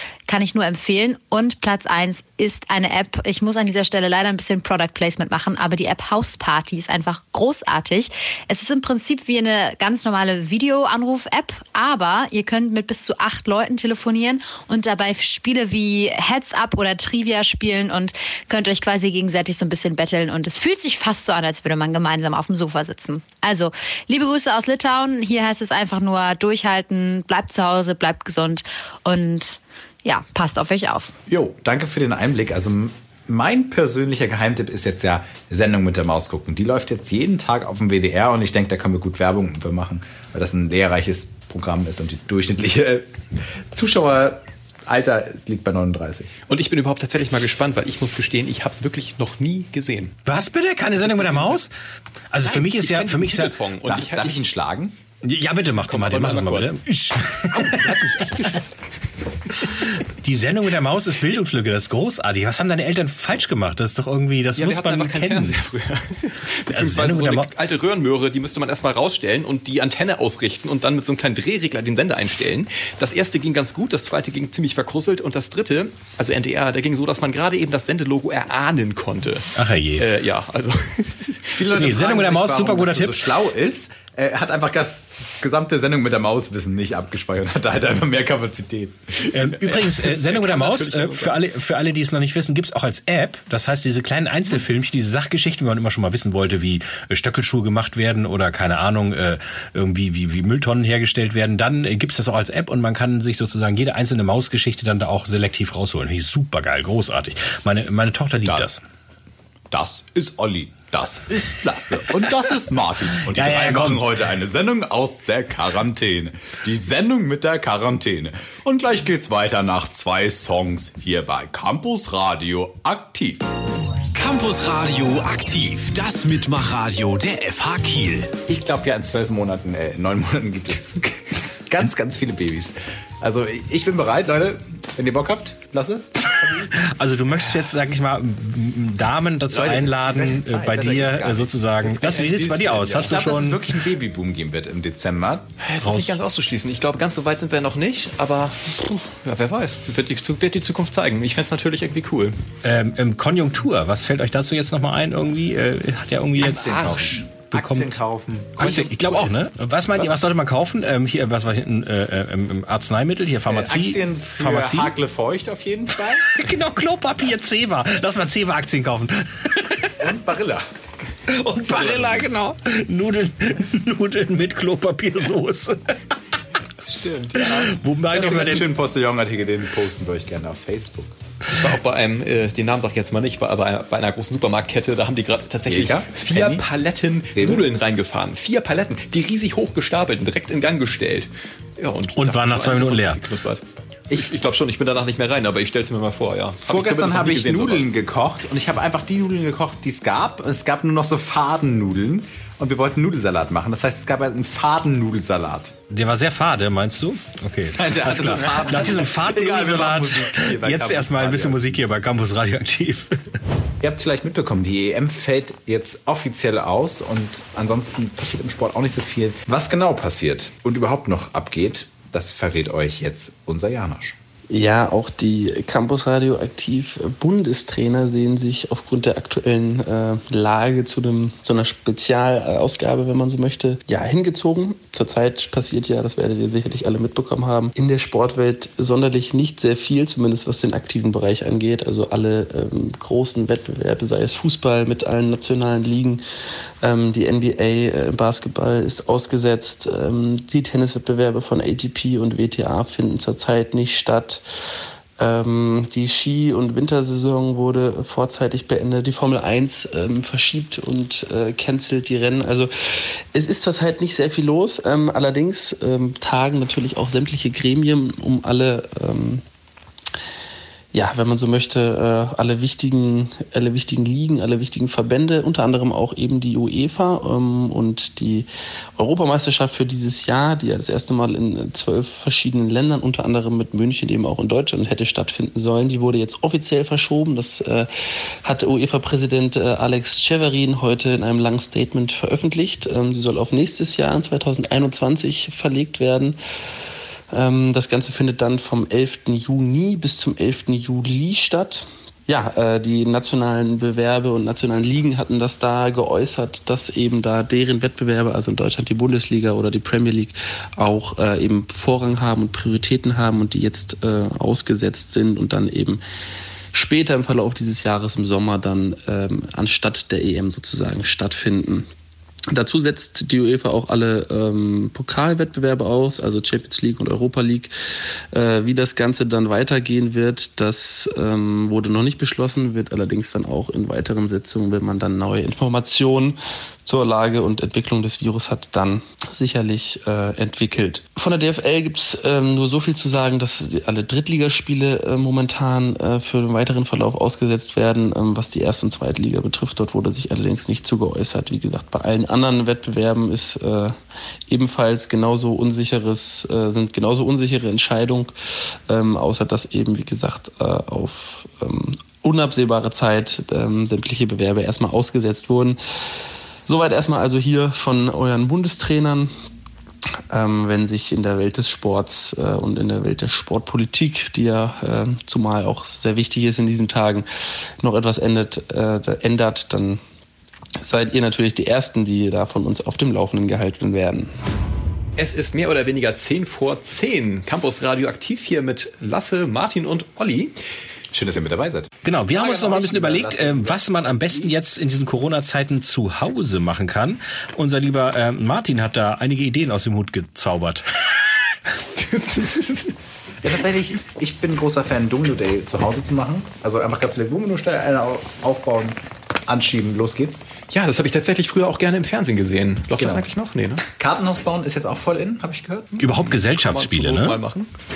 kann ich nur empfehlen. Und Platz eins ist eine App. Ich muss an dieser Stelle leider ein bisschen Product Placement machen, aber die App House Party ist einfach großartig. Es ist im Prinzip wie eine ganz normale Videoanruf-App, aber ihr könnt mit bis zu acht Leuten telefonieren und dabei Spiele wie Heads Up oder Trivia spielen und könnt euch quasi gegenseitig so ein bisschen betteln. Und es fühlt sich fast so an, als würde man gemeinsam auf dem Sofa sitzen. Also, liebe Grüße aus Litauen. Hier heißt es einfach nur durchhalten, bleibt zu Hause, bleibt gesund und ja, passt auf euch auf. Jo, danke für den Einblick. Also mein persönlicher Geheimtipp ist jetzt ja Sendung mit der Maus gucken. Die läuft jetzt jeden Tag auf dem WDR und ich denke, da können wir gut Werbung für machen, weil das ein lehrreiches Programm ist und die durchschnittliche äh, Zuschaueralter es liegt bei 39. Und ich bin überhaupt tatsächlich mal gespannt, weil ich muss gestehen, ich habe es wirklich noch nie gesehen. Was bitte? Keine Sendung mit der Maus? Also für mich ist ich ja, für mich ist ja, und Darf, ich- darf ich ihn schlagen? ja bitte mach doch mal, den mach mal mal bitte. Die Sendung mit der Maus ist Bildungslücke, das ist großartig. Was haben deine Eltern falsch gemacht? Das ist doch irgendwie, das Ja, muss man einfach keinen kennen. Fernseher früher. Also Beziehungsweise Sendung so mit der eine Maus. alte Röhrenmöhre, die müsste man erstmal rausstellen und die Antenne ausrichten und dann mit so einem kleinen Drehregler den Sender einstellen. Das erste ging ganz gut, das zweite ging ziemlich verkrusselt und das dritte, also NDR, der ging so, dass man gerade eben das Sendelogo erahnen konnte. Ach herrje. Äh, ja, also. Viele Leute Nee, Sendung mit der Maus, super guter das so Tipp. schlau ist. Er hat einfach das gesamte Sendung mit der Mauswissen nicht abgespeichert, hat halt einfach mehr Kapazität. Ähm, übrigens, äh, Sendung mit der Maus, äh, für alle, für alle, die es noch nicht wissen, gibt's auch als App. Das heißt, diese kleinen Einzelfilmchen, diese Sachgeschichten, wie man immer schon mal wissen wollte, wie äh, Stöckelschuhe gemacht werden oder keine Ahnung, äh, irgendwie wie, wie Mülltonnen hergestellt werden, dann äh, gibt's das auch als App und man kann sich sozusagen jede einzelne Mausgeschichte dann da auch selektiv rausholen. Finde ich super geil, großartig. Meine, meine Tochter liebt Da- das. Das ist Olli. Das ist Lasse. Und das ist Martin. Und die Ja, drei ja, machen heute eine Sendung aus der Quarantäne. Die Sendung mit der Quarantäne. Und gleich geht's weiter nach zwei Songs hier bei Campus Radio aktiv. Campus Radio aktiv, das Mitmachradio der FH Kiel. Ich glaube ja, in zwölf Monaten, äh, neun Monaten gibt es ganz, ganz viele Babys. Also ich bin bereit, Leute. Wenn ihr Bock habt, Lasse. Also du möchtest jetzt, sag ich mal, Damen dazu Leute, es einladen, beste äh, Zeit, bei dir äh, sozusagen. Das, wie sieht's bei dir aus? Hast ich du glaube, dass es schon... wirklich einen Babyboom geben wird im Dezember. Es ist nicht ganz auszuschließen. Ich glaube, ganz so weit sind wir noch nicht, aber puh, ja, wer weiß. Wird die, wird die Zukunft zeigen. Ich fände es natürlich irgendwie cool. Ähm, ähm, Konjunktur, was fällt euch dazu jetzt nochmal ein irgendwie? Äh, hat ja irgendwie jetzt Aktien kaufen. Bekommt. Aktien kaufen. Aktien, ich glaube auch, ne? Was meint ihr, was sollte man kaufen? Ähm, hier, was war hinten, äh, äh, ähm, Arzneimittel, hier Pharmazie. Aktien für Pharmazie. Hakle Feucht auf jeden Fall. genau, Klopapier, Ceva. Lass mal Ceva-Aktien kaufen. Und Barilla. Und Barilla, genau. Nudeln, Nudeln mit Klopapiersoße. Stimmt, ja. Wo merkt Ja, man den schönen Postillon-Artikel, den posten wir euch gerne auf Facebook. Ich war auch bei einem, äh, den Namen sag ich jetzt mal nicht, bei, bei, bei einer großen Supermarktkette, da haben die gerade tatsächlich Edeka? vier Penny? Paletten Rewe? Nudeln reingefahren. Vier Paletten, die riesig hoch gestapelt und direkt in Gang gestellt. Ja, und Und waren nach zwei Minuten leer. Ich, ich glaube schon, ich bin danach nicht mehr rein, aber ich stelle es mir mal vor, ja. Hab Vorgestern habe ich gesehen, Nudeln sowas. gekocht und ich habe einfach die Nudeln gekocht, die es gab. Und es gab nur noch so Fadennudeln und wir wollten Nudelsalat machen. Das heißt, es gab einen Fadennudelsalat. Der war sehr fade, meinst du? Okay. Also, Alles also klar. Faden- Nach diesem Fadennudelsalat. Jetzt erstmal ein bisschen. Musik hier bei Campus Radioaktiv. Ihr habt es vielleicht mitbekommen, die EM fällt jetzt offiziell aus und ansonsten passiert im Sport auch nicht so viel. Was genau passiert und überhaupt noch abgeht, das verrät euch jetzt unser Janosch. Ja, auch die Campus Radio aktiv Bundestrainer sehen sich aufgrund der aktuellen äh, Lage zu, einem, zu einer Spezialausgabe, wenn man so möchte, ja, hingezogen. Zurzeit passiert ja, das werdet ihr sicherlich alle mitbekommen haben, in der Sportwelt sonderlich nicht sehr viel, zumindest was den aktiven Bereich angeht. Also alle ähm, großen Wettbewerbe, sei es Fußball mit allen nationalen Ligen, ähm, die NBA äh, im Basketball ist ausgesetzt, ähm, die Tenniswettbewerbe von ATP und WTA finden zurzeit nicht statt. Ähm, die Ski- und Wintersaison wurde vorzeitig beendet. Die Formel 1 ähm, verschiebt und äh, cancelt die Rennen. Also es ist zurzeit nicht sehr viel los. Ähm, allerdings ähm, tagen natürlich auch sämtliche Gremien, um alle ähm, ja, wenn man so möchte, äh, alle wichtigen, alle wichtigen Ligen, alle wichtigen Verbände, unter anderem auch eben die UEFA ähm, und die Europameisterschaft für dieses Jahr, die ja das erste Mal in zwölf verschiedenen Ländern, unter anderem mit München eben auch in Deutschland hätte stattfinden sollen. Die wurde jetzt offiziell verschoben. Das äh, hat UEFA-Präsident äh, Alex Cheverin heute in einem langen Statement veröffentlicht. Ähm, sie soll auf nächstes Jahr, 2021, verlegt werden. Ähm, das Ganze findet dann vom 11. Juni bis zum 11. Juli statt. Ja, äh, die nationalen Bewerbe und nationalen Ligen hatten das da geäußert, dass eben da deren Wettbewerbe, also in Deutschland die Bundesliga oder die Premier League, auch äh, eben Vorrang haben und Prioritäten haben und die jetzt äh, ausgesetzt sind und dann eben später im Verlauf dieses Jahres im Sommer dann ähm, anstatt der EM sozusagen stattfinden. Dazu setzt die UEFA auch alle ähm, Pokalwettbewerbe aus, also Champions League und Europa League. Äh, wie das Ganze dann weitergehen wird, das ähm, wurde noch nicht beschlossen, wird allerdings dann auch in weiteren Sitzungen, wenn man dann neue Informationen zur Lage und Entwicklung des Virus hat, dann sicherlich äh, entwickelt. Von der DFL gibt es ähm, nur so viel zu sagen, dass alle Drittligaspiele äh, momentan äh, für den weiteren Verlauf ausgesetzt werden. Ähm, was die Erste und Zweite Liga betrifft, dort wurde sich allerdings nicht zu geäußert. Wie gesagt, bei allen anderen Wettbewerben ist äh, ebenfalls genauso unsicheres, äh, sind genauso unsichere Entscheidungen, ähm, außer dass eben, wie gesagt, äh, auf ähm, unabsehbare Zeit ähm, sämtliche Bewerbe erstmal ausgesetzt wurden. Soweit erstmal also hier von euren Bundestrainern. Ähm, wenn sich in der Welt des Sports äh, und in der Welt der Sportpolitik, die ja äh, zumal auch sehr wichtig ist in diesen Tagen, noch etwas ändert, äh, ändert, dann seid ihr natürlich die Ersten, die da von uns auf dem Laufenden gehalten werden. Es ist mehr oder weniger 10 vor 10. Campus Radio aktiv hier mit Lasse, Martin und Olli. Schön, dass ihr mit dabei seid. Genau, wir haben uns noch mal ein bisschen überlegt, äh, was man am besten jetzt in diesen Corona-Zeiten zu Hause machen kann. Unser lieber äh, Martin hat da einige Ideen aus dem Hut gezaubert. Ja, tatsächlich, ich bin ein großer Fan, Domino Day zu Hause zu machen. Also einfach ganz viele Dominosteine eine au- aufbauen, anschieben, los geht's. Ja, das habe ich tatsächlich früher auch gerne im Fernsehen gesehen. Läuft das Genau. eigentlich noch? Nee, ne? Kartenhaus bauen ist jetzt auch voll in, habe ich gehört. Überhaupt Gesellschaftsspiele, ne? Mal machen.